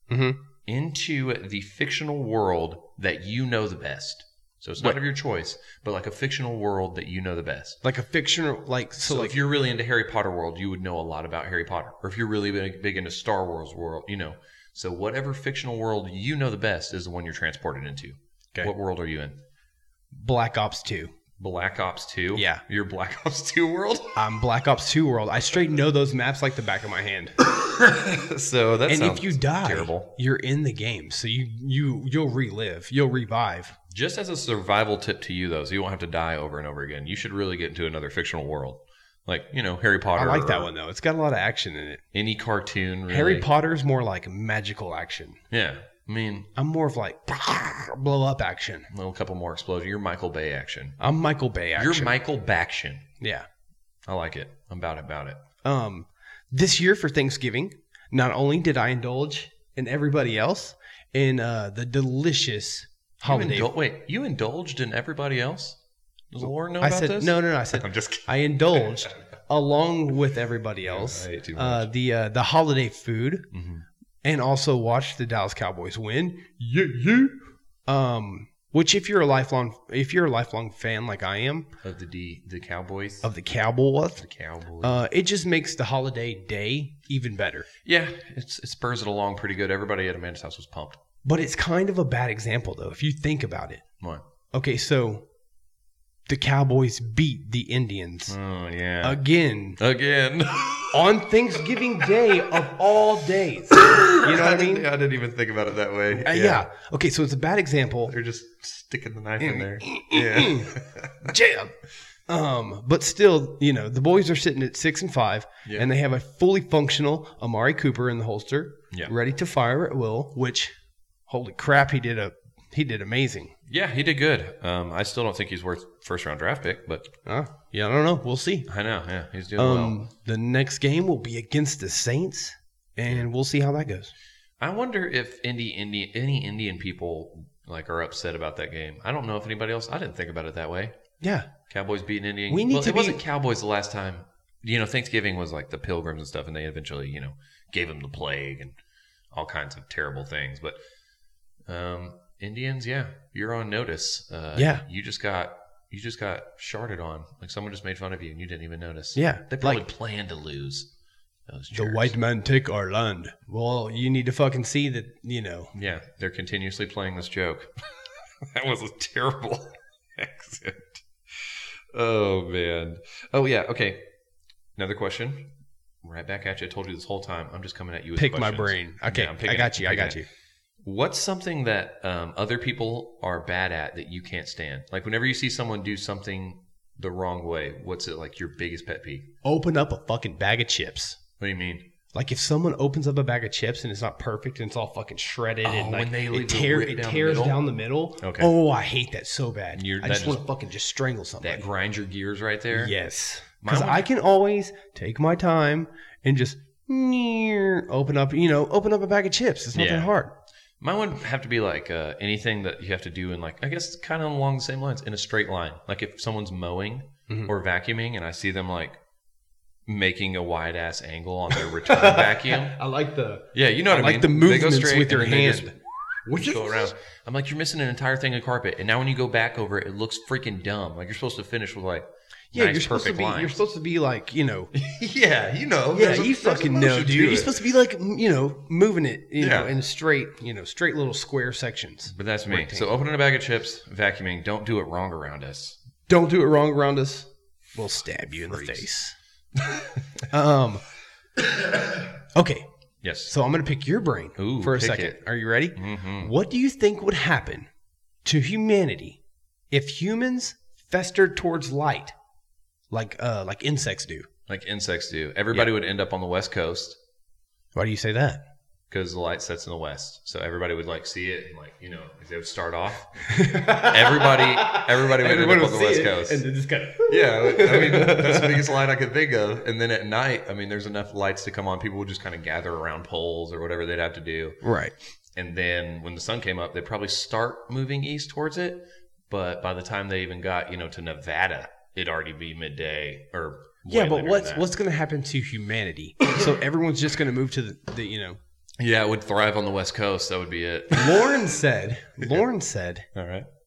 Mhm. into the fictional world that you know the best. So it's not What? of your choice, but like a fictional world that you know the best. Like a fictional, like so, So, like if you're really into Harry Potter world, you would know a lot about Harry Potter. Or if you're really big, big into Star Wars world, you know. So whatever fictional world you know the best is the one you're transported into. Okay. What world are you in? Black Ops Two. Black Ops 2? Yeah. Your Black Ops 2 world? I'm Black Ops Two world. I straight know those maps like the back of my hand. so that's and if you die, terrible. you're in the game, so you you you'll relive, you'll revive. Just as a survival tip to you, though, so you won't have to die over and over again, you should really get into another fictional world. Like, you know, Harry I Potter. like that or one though. It's got a lot of action in it. Any cartoon, really. Harry Potter's more like magical action. Yeah. I mean, I'm more of like blow up action. a little couple more explosions. You're Michael Bay action. I'm Michael Bay action. You're Michael Baction. yeah. I like it. I'm about it, about it. Um, this year for Thanksgiving, not only did I indulge in everybody else in uh, the delicious holiday. You indul- wait, you indulged in everybody else? Does Lauren know I about said this? no, no, no. I said I'm just kidding. I indulged along with everybody else I ate too uh, the uh, the holiday food Mhm. and also watched the Dallas Cowboys win. Yeah, yeah. Um, which if you're a lifelong if you're a lifelong fan like I am Of the D, the Cowboys. of the Cowboys, the Cowboys. uh, it just makes the holiday day even better. yeah, it's, it spurs it along pretty good. Everybody at Amanda's house was pumped. But it's kind of a bad example though if you think about it. What? Okay, so the Cowboys beat the Indians Oh, yeah. again Again. on Thanksgiving Day of all days. You know what I mean? didn't- I didn't even think about it that way. Uh, yeah. Okay, so it's a bad example. They're just sticking the knife in there. Jam. Um, but still, you know, the boys are sitting at six and five, Yeah. and they have a fully functional Amari Cooper in the holster, Yeah. ready to fire at will. Which, holy crap, he did a he did amazing. Yeah, he did good. Um, I still don't think he's worth first round draft pick, but Uh, yeah, I don't know. We'll see. I know. Yeah, he's doing well. Um, the next game will be against the Saints, and we'll see how that goes. I wonder if Indy, Indy, any Indian people like are upset about that game. I don't know if anybody else. I didn't think about it that way. Yeah, Cowboys beating Indian. We need well, to it wasn't be- Cowboys the last time. You know, Thanksgiving was like the Pilgrims and stuff, and they eventually, you know, gave them the plague and all kinds of terrible things. But um, Indians, yeah, you're on notice. Uh, Yeah. you just got you just got sharded on. Like someone just made fun of you and you didn't even notice. yeah. they like- probably planned to lose. Those The jerks. white man take our land. Well, you need to fucking see that, you know. Yeah, they're continuously playing this joke. that was a terrible accent. Oh man. Oh yeah. Okay. Another question. Right back at you. I told you this whole time. I'm just coming at you. With Pick my questions. brain. Okay, Yeah, I'm picking I got it. you. I Picking got it. you. What's something that um, other people are bad at that you can't stand? Like whenever you see someone do something the wrong way, what's it like your biggest pet peeve? Open up a fucking bag of chips. What do you mean? Like if someone opens up a bag of chips and it's not perfect and it's all fucking shredded Oh, and like when they leave it, the tear, rip it down the tears middle? down the middle. Okay. Oh, I hate that so bad. You're- I that just want to just- fucking just strangle That somebody. grind your gears right there. yes, Mine because would- I can always take my time and just near open up. You know, open up a bag of chips. It's not Yeah. that hard. Mine would have to be like uh, anything that you have to do in like I guess kind of along the same lines in a straight line. Like if someone's mowing Mhm. or vacuuming, and I see them like making a wide ass angle on their return vacuum. I like the Yeah, you know what I, mean. like the They go movements straight with your and they hand. Just, go around. I'm like, you're missing an entire thing of carpet, and now when you go back over it, it looks freaking dumb. Like you're supposed to finish with like Yeah, nice, you're supposed to perfect be. lines. You're supposed to be like you know. yeah, you know. Yeah, there's a- you there's fucking know, emotion to dude. You're it. supposed to be like m- you know moving it, you know, Yeah. in straight, you know, straight little square sections. But that's me. So opening a bag of chips, vacuuming. Don't do it wrong around us. Don't do it wrong around us. We'll stab you in the face. um. Okay, Yes. so I'm gonna pick your brain Ooh, for a pick second. it. Are you ready? hmm What do you think would happen to humanity if humans festered towards light, like uh, like insects do? Like insects do. Everybody would end up on the west coast. Why do you say that? because the light sets in the west, so everybody would like see it and like you know they would start off. Everybody, everybody would end up on the west coast. and just kind of. yeah, I mean that's the biggest light I could think of. And then at night, I mean, there's enough lights to come on. People would just kind of gather around poles or whatever they'd have to do. Right. And then when the sun came up, they'd probably start moving east towards it. But by the time they even got you know to Nevada, it'd already be midday or way Yeah, but later than what's that. what's going to happen to humanity? so everyone's just going to move to the, the you know. yeah, it would thrive on the west coast. That would be it. Lauren said. Lauren said All right.